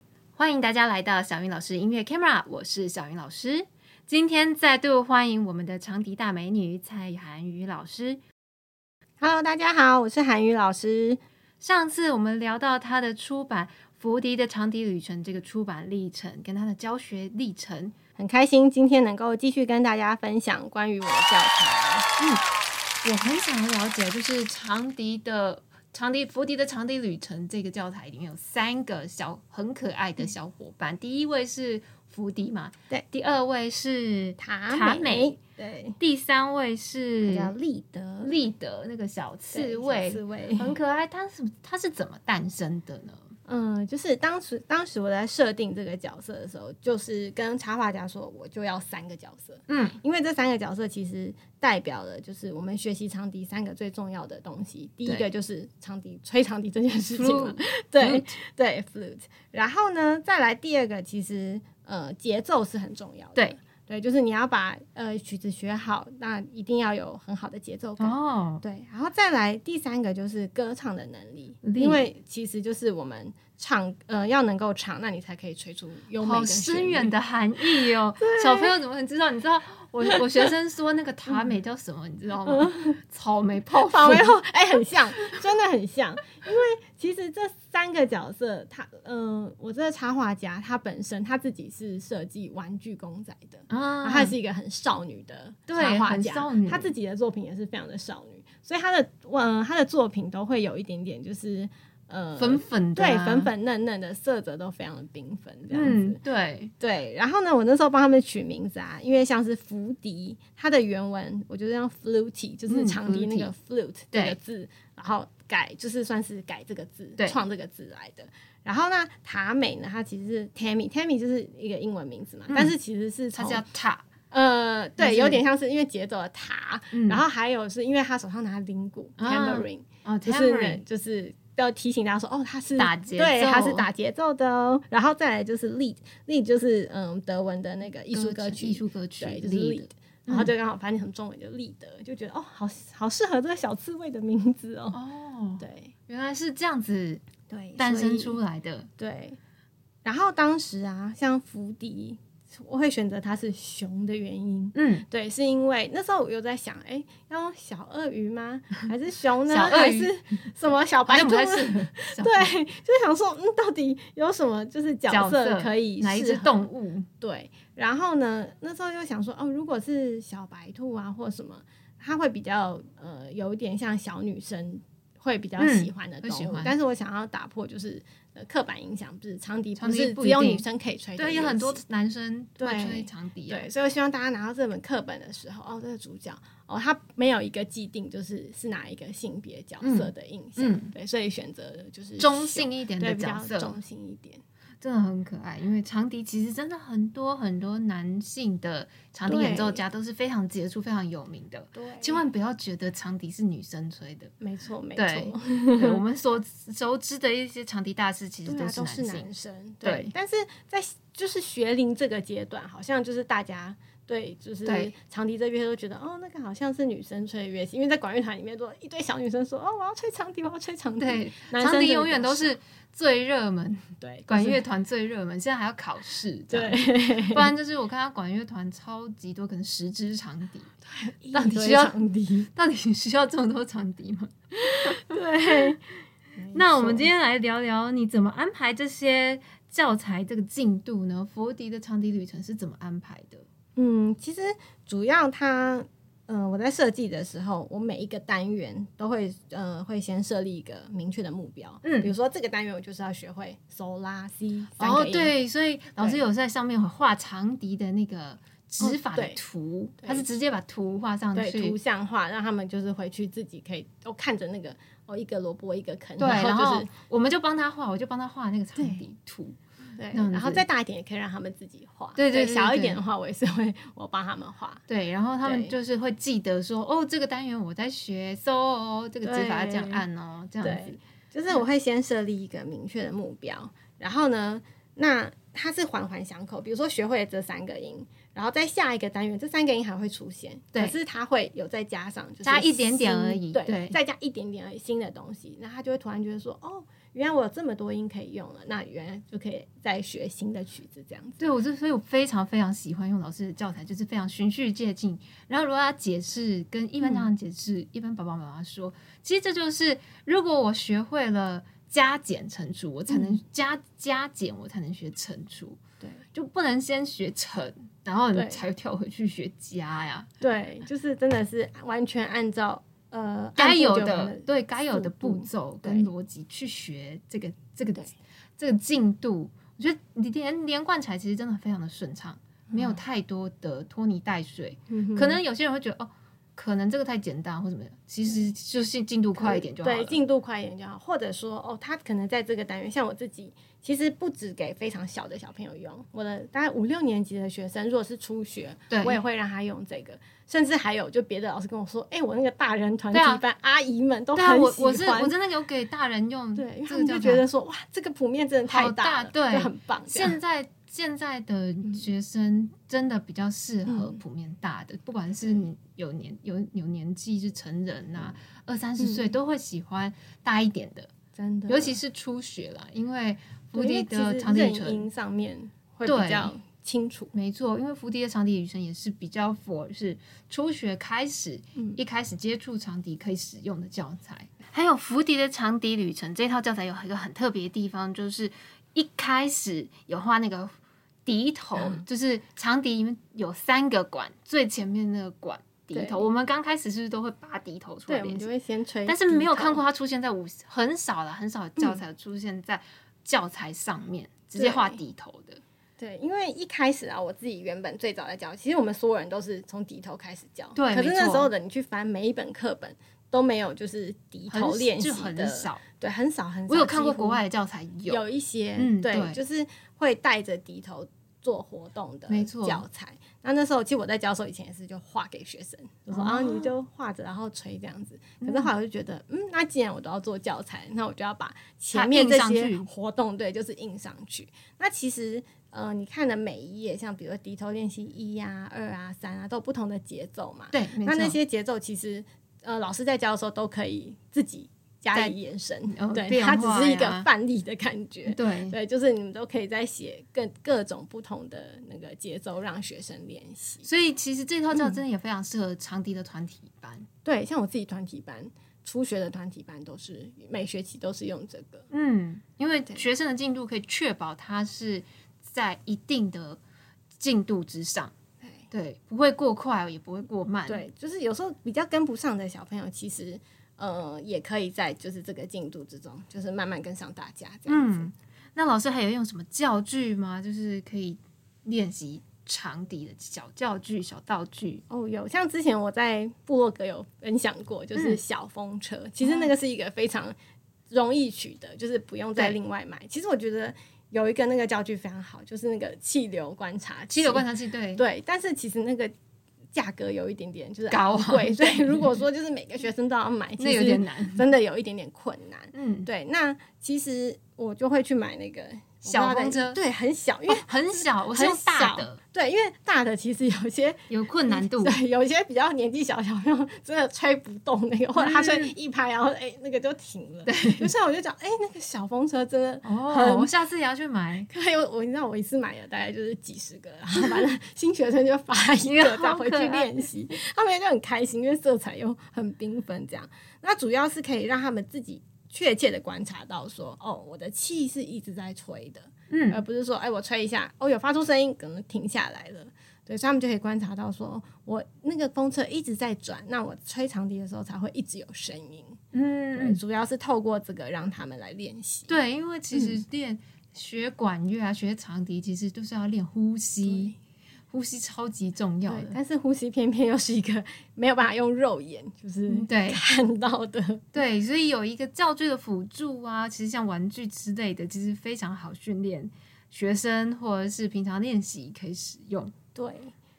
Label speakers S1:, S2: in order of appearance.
S1: 欢迎大家来到小云老师音乐 Camera，我是小云老师。今天再度欢迎我们的长笛大美女蔡涵宇老师。
S2: Hello，大家好，我是韩语老师。
S1: 上次我们聊到她的出版《福迪的长笛旅程》这个出版历程，跟她的教学历程。
S2: 很开心今天能够继续跟大家分享关于我的教材。
S1: 我很想了解，就是长笛的长笛福笛的长笛旅程这个教材里面有三个小很可爱的小伙伴，第一位是福笛嘛，
S2: 对，
S1: 第二位是
S2: 塔
S1: 塔
S2: 美，对，
S1: 第三位是
S2: 叫立德，
S1: 立德那个小刺
S2: 对
S1: 猬，嗯
S2: 小刺猬。
S1: 很可爱。它是它是怎么诞生的呢？
S2: 嗯，就是当时当时我在设定这个角色的时候，就是跟插画家说，我就要三个角色，
S1: 嗯，
S2: 因为这三个角色其实代表了就是我们学习长笛三个最重要的东西。第一
S1: 对
S2: 个就是长笛吹长笛这件事情嘛
S1: Flute，
S2: 对对 flute。然后呢，再来第二个，其实呃节奏是很重要的，
S1: 对
S2: 对，就是你要把呃曲子学好，那一定要有很好的节奏感。
S1: 哦，
S2: 对，然后再来第三个就是歌唱的能力，
S1: 力
S2: 因为其实就是我们唱，呃，要能够唱，那你才可以吹出优美
S1: 好
S2: 的
S1: 深
S2: 旋律
S1: 远。的含义 哦。小朋友怎么会知道？你知道我 我学生说那个塔美叫什么？你知道吗？
S2: 嗯
S1: 草莓泡芙
S2: 好，然后哎，很像，真的很像。因为其实这三个角色，他，嗯、我这个插画家，他本身他自己是设计玩具公仔的，
S1: 啊
S2: 然后她是一个很少女的
S1: 对
S2: 插画
S1: 很
S2: 家，
S1: 少女
S2: 她自己的作品也是非常的少女，所以她的嗯、她的作品都会有一点点就是呃
S1: 粉粉的啊、
S2: 对粉粉嫩嫩的色泽都非常的缤纷这样子。
S1: 嗯，对，
S2: 对，然后呢，我那时候帮他们取名字啊，因为像是福笛，它的原文我就是用 fluty，就是
S1: 嗯
S2: 长笛那个 flute 这
S1: 对
S2: 个字，然后改就是算是改这个字
S1: 对，
S2: 创这个字来的。然后那塔美呢，它其实是 Tammy，Tammy 就是一个英文名字嘛，
S1: 嗯
S2: 但是其实是
S1: 它
S2: 从
S1: 叫塔，
S2: 呃，
S1: 是
S2: 对，有点像是因为节奏的塔，
S1: 嗯
S2: 然后还有是因为他手上拿铃鼓
S1: 啊
S2: tambourine，、
S1: 哦
S2: 就
S1: tamarind
S2: 是就是要提醒大家说，哦，他是
S1: 打节奏
S2: 对，他是打节奏的哦。然后再来就是 lead，lead 就是嗯德文的那个艺术歌曲，
S1: 艺术歌曲
S2: 对，就是
S1: lead
S2: lead。然后就刚好翻译成中文就立德，就觉得哦，好好适合这个小刺猬的名字哦。
S1: 哦，
S2: 对
S1: 原来是这样子
S2: 对，
S1: 诞
S2: 所
S1: 生
S2: 以
S1: 出来的。
S2: 对，然后当时啊，像福迪，我会选择它是熊的原因，
S1: 嗯，
S2: 对，是因为那时候我又在想，哎，要用小鳄 鱼吗？还是熊呢？
S1: 小鳄
S2: 还
S1: 鱼
S2: 是什么小
S1: 好
S2: 白
S1: 像
S2: 兔
S1: 不太
S2: 呢？
S1: 适合 小
S2: 对，就想说，嗯，到底有什么就是角
S1: 角
S2: 色可以
S1: 哪一
S2: 适
S1: 只
S2: 合
S1: 动物？
S2: 对，然后呢，那时候又想说，哦，如果是小白兔啊，或什么，它会比较呃，有一点像小女生会比较喜欢的
S1: 嗯会
S2: 动
S1: 喜
S2: 物。
S1: 欢
S2: 但是我想要打破就是呃刻板印象，就是长笛
S1: 长
S2: 不
S1: 笛
S2: 是
S1: 不
S2: 只
S1: 一
S2: 有
S1: 定
S2: 女生可以吹的
S1: 对，
S2: 乐
S1: 有很多
S2: 器
S1: 男生会
S2: 对
S1: 吹长笛啊。
S2: 对，所以我希望大家拿到这本课本的时候，哦，这个主角哦，他没有一个既定就是是哪一个性别角色的印象，
S1: 嗯嗯
S2: 对，所以选择就是
S1: 中性一点的
S2: 对比
S1: 角
S2: 较
S1: 色，
S2: 中性一点，
S1: 真的很可爱。因为长笛其实真的很多很多男性的长笛
S2: 对
S1: 演奏家都是非常杰出、非常有名的。
S2: 对
S1: 千万不要觉得长笛是女生吹 的，
S2: 没错没
S1: 对
S2: 错，
S1: 对我们所熟知的一些长笛大师其实
S2: 对啊，
S1: 是
S2: 都是
S1: 性。
S2: 男生，
S1: 对
S2: 但是在就是学龄这个阶段，好像就是大家。对，就是
S1: 对
S2: 长笛这边都觉得哦，那个好像是女生吹的乐器，因为在管乐团里面，都一堆小女生说哦，我要吹长笛，我要吹长笛。
S1: 对，
S2: 男
S1: 长
S2: 生
S1: 笛
S2: 真的
S1: 永远
S2: 比较
S1: 都是最热门，
S2: 少对
S1: 管
S2: 就是
S1: 乐团最热门，现在还要考试，这样
S2: 对，
S1: 不然就是我看到管乐团超级多，可能十支长笛， 到底
S2: 一堆
S1: 需要
S2: 长笛？
S1: 到底需要这么多长笛吗？
S2: 对，
S1: 那我们今天来聊聊你怎么安排这些教材这个进度呢？佛迪的长笛旅程是怎么安排的？
S2: 嗯，其实主要它，嗯、我在设计的时候，我每一个单元都会，呃，会先设立一个明确的目标。
S1: 嗯
S2: 比如说这个单元我就是要学会 sol 拉 si 三
S1: 哦
S2: 个，音。
S1: 对，所以老师
S2: 对
S1: 有在上面画长笛的那个指法
S2: 哦
S1: 的
S2: 对
S1: 图，
S2: 对
S1: 他是直接把图画上
S2: 对图
S1: 去，
S2: 像化，让他们就是回去自己可以都看着那个哦，一个萝卜一个坑，
S1: 对，然
S2: 后
S1: 后
S2: 就是
S1: 我们就帮他画，我就帮他画那个长笛图，
S2: 对，
S1: 这样子
S2: 然后再大一点也可以让他们自己画，
S1: 对对对对
S2: 小一
S1: 对
S2: 点的话我也是会我帮他们画，
S1: 对，然后他们
S2: 对
S1: 就是会记得说，哦，这个单元我在学 so 哦，这个指法要这样
S2: 对
S1: 按哦，这样子
S2: 对，就是我会先设立一个明确的目标，然后呢，那它是环环相扣。比如说学会了这三个音，然后在下一个单元，这三个音还会出现，
S1: 对
S2: 可是它会有再加上，就是
S1: 加一点点而已
S2: 新对，
S1: 对
S2: 再加一点点而已新的东西，那他就会突然觉得说，哦，原来我有这么多音可以用了，那原来就可以再学新的曲子这样子。
S1: 对，我就所以我非常非常喜欢用老师的教材，就是非常循序渐进。然后如果要解释，跟一般家长解释，一般爸爸妈妈说，其实这就是如果我学会了加减乘除，我才能加、加减，我才能学乘除，
S2: 对
S1: 就不能先学乘，然后你
S2: 对
S1: 才跳回去学加呀。
S2: 对，就是真的是完全按照呃
S1: 该有
S2: 按部就班
S1: 的对该有的
S2: 速度
S1: 步骤
S2: 对
S1: 跟逻辑去学这个这个
S2: 对
S1: 这个进度，我觉得连连贯起来其实真的非常的顺畅，没有太多的拖泥带水。
S2: 嗯哼
S1: 可能有些人会觉得哦，可能这个太简单或怎么样，其实就是进度快一点就好了。
S2: 对，进度快一点就好。或者说，哦，他可能在这个单元，像我自己，其实不只给非常小的小朋友用，我的大概五六年级的学生，如果是初学，
S1: 对
S2: 我也会让他用这个。甚至还有，就别的老师跟我说，哎、我那个大人团体
S1: 对啊
S2: 班、阿姨们都
S1: 对啊，
S2: 很
S1: 我
S2: 喜欢。
S1: 我是我真的有给大人用，
S2: 对，因为他
S1: 这
S2: 们
S1: 个
S2: 就
S1: 教
S2: 觉
S1: 材
S2: 得说，哇，这个谱面真的太
S1: 好大
S2: 了，
S1: 对
S2: 就很棒。这样
S1: 现在现在的学生真的比较适合
S2: 嗯
S1: 普面大的，不管是你有年有有年纪是成人呐、啊
S2: 嗯
S1: 二三十岁都会喜欢大一点的，
S2: 真的，
S1: 尤其是初学啦，因为
S2: 对
S1: 福
S2: 因
S1: 迪
S2: 为
S1: 的
S2: 其实
S1: 长笛
S2: 认
S1: 语唇，
S2: 音上面会
S1: 对
S2: 比较清楚。
S1: 没错，因为福迪的长笛语唇也是比较 for 是初学开始，
S2: 嗯
S1: 一开始接触长笛可以使用的教材。还有福迪的长笛旅程这套教材有一个很特别的地方，就是一开始有画那个笛头，就是长笛里面有三个管，最前面那个管笛头，
S2: 对
S1: 我们刚开始是不是都会拔笛头出
S2: 对，
S1: 来
S2: 我
S1: 练
S2: 们就
S1: 习？
S2: 会先吹笛头，
S1: 但是没有看过它出现在舞，很少了，很少教材出现在教材上面，直接画笛头的。
S2: 对，因为一开始啊，我自己原本最早在教，其实我们所有人都是从底头开始教。
S1: 对
S2: 可是
S1: 没
S2: 那
S1: 错
S2: 时候的你去翻每一本课本都没有，就是底
S1: 很
S2: 头练习
S1: 就
S2: 的，
S1: 很少，
S2: 对，很少很少。
S1: 我有看过
S2: 几乎
S1: 国外的教材有，
S2: 有一些，
S1: 嗯
S2: 对，
S1: 对
S2: 就是会带着底头做活动的
S1: 没错
S2: 教材。那那时候其实我在教授以前也是就画给学生，我说
S1: 哦
S2: 啊你就画着然后吹这样子。可是后来我就觉得，嗯，那既然我都要做教材，那我就要把前面这
S1: 把它印上
S2: 些
S1: 去
S2: 活动对，就是印上去。那其实。呃，你看的每一页，像比如说低头练习一啊、二啊、三啊，都有不同的节奏嘛。
S1: 对，没
S2: 那那
S1: 错
S2: 些节奏其实，呃，老师在教的时候都可以自己加
S1: 再
S2: 以延伸，
S1: 哦
S2: 对，
S1: 变
S2: 它只是
S1: 化
S2: 一
S1: 呀嗯
S2: 个范例的感觉。
S1: 对
S2: 对，就是你们都可以在写各各种不同的那个节奏，让学生练习。
S1: 所以其实这套教
S2: 嗯
S1: 真的也非常适合长笛的团体班。
S2: 对，像我自己团体班，初学的团体班都是每学期都是用这个。
S1: 嗯，因为
S2: 对
S1: 学生的进度可以确保他是在一定的进度之上，
S2: 对
S1: 对，不会过快，也不会过慢。，
S2: 对，就是有时候比较跟不上的小朋友，其实呃也可以在就是这个进度之中，就是慢慢跟上大家这样子。
S1: 嗯，那老师还有用什么教具吗？就是可以练习长笛的小教具、小道具。
S2: 哦，有像之前我在部落格有分享过，就是
S1: 嗯
S2: 小风车，其实那个是一个非常容易取得，就是不用再
S1: 对
S2: 另外买。其实我觉得有一个那个教具非常好，就是那个气流观察器。
S1: 其实有观察器，对，
S2: 对，但是其实那个价格有一点点就是
S1: 高啊
S2: 昂贵，所以如果说就是每个学生都要买，
S1: 那
S2: 其
S1: 有 点
S2: 实
S1: 难。
S2: 真的有一点点困难。
S1: 嗯，
S2: 对，那其实我就会去买那个
S1: 小
S2: 我不知道
S1: 风
S2: 在
S1: 车
S2: 对，很小，因为、
S1: 哦很小，我是
S2: 很
S1: 用大
S2: 小
S1: 的，
S2: 对，因为大的其实有些
S1: 有困难度。
S2: 对，有一些比较年纪小的小朋友真的吹不动那个，或者他吹
S1: 嗯
S2: 一拍，然后哎、那个就停了。对，所以我就讲，哎、那个小风车真的。
S1: 哦，
S2: 很
S1: 我下次也要去买。
S2: 可以，我你知道我一次买了大概就是几十个，然后完了新学生就发一个再回去练习，他们就很开心，因为色彩又很缤纷这样。那主要是可以让他们自己确切的观察到说，哦，我的气是一直在吹的，
S1: 嗯
S2: 而不是说，哎，我吹一下，哦，有发出声音，可能停下来了。对，所以他们就可以观察到说，哦我那个风车一直在转，那我吹长笛的时候才会一直有声音。对，
S1: 嗯，
S2: 主要是透过这个让他们来练习。
S1: 对，因为其
S2: 嗯
S1: 实练学管乐啊、学长笛，其实都是要练呼吸，呼吸超级重要
S2: 对，
S1: 的。
S2: 但是呼吸偏偏又是一个 没有办法用肉眼就是
S1: 嗯对
S2: 看到的。
S1: 对，所以有一个教具的辅助啊，其实像玩具之类的，其实非常好训练学生或者是平常练习可以使用。
S2: 对，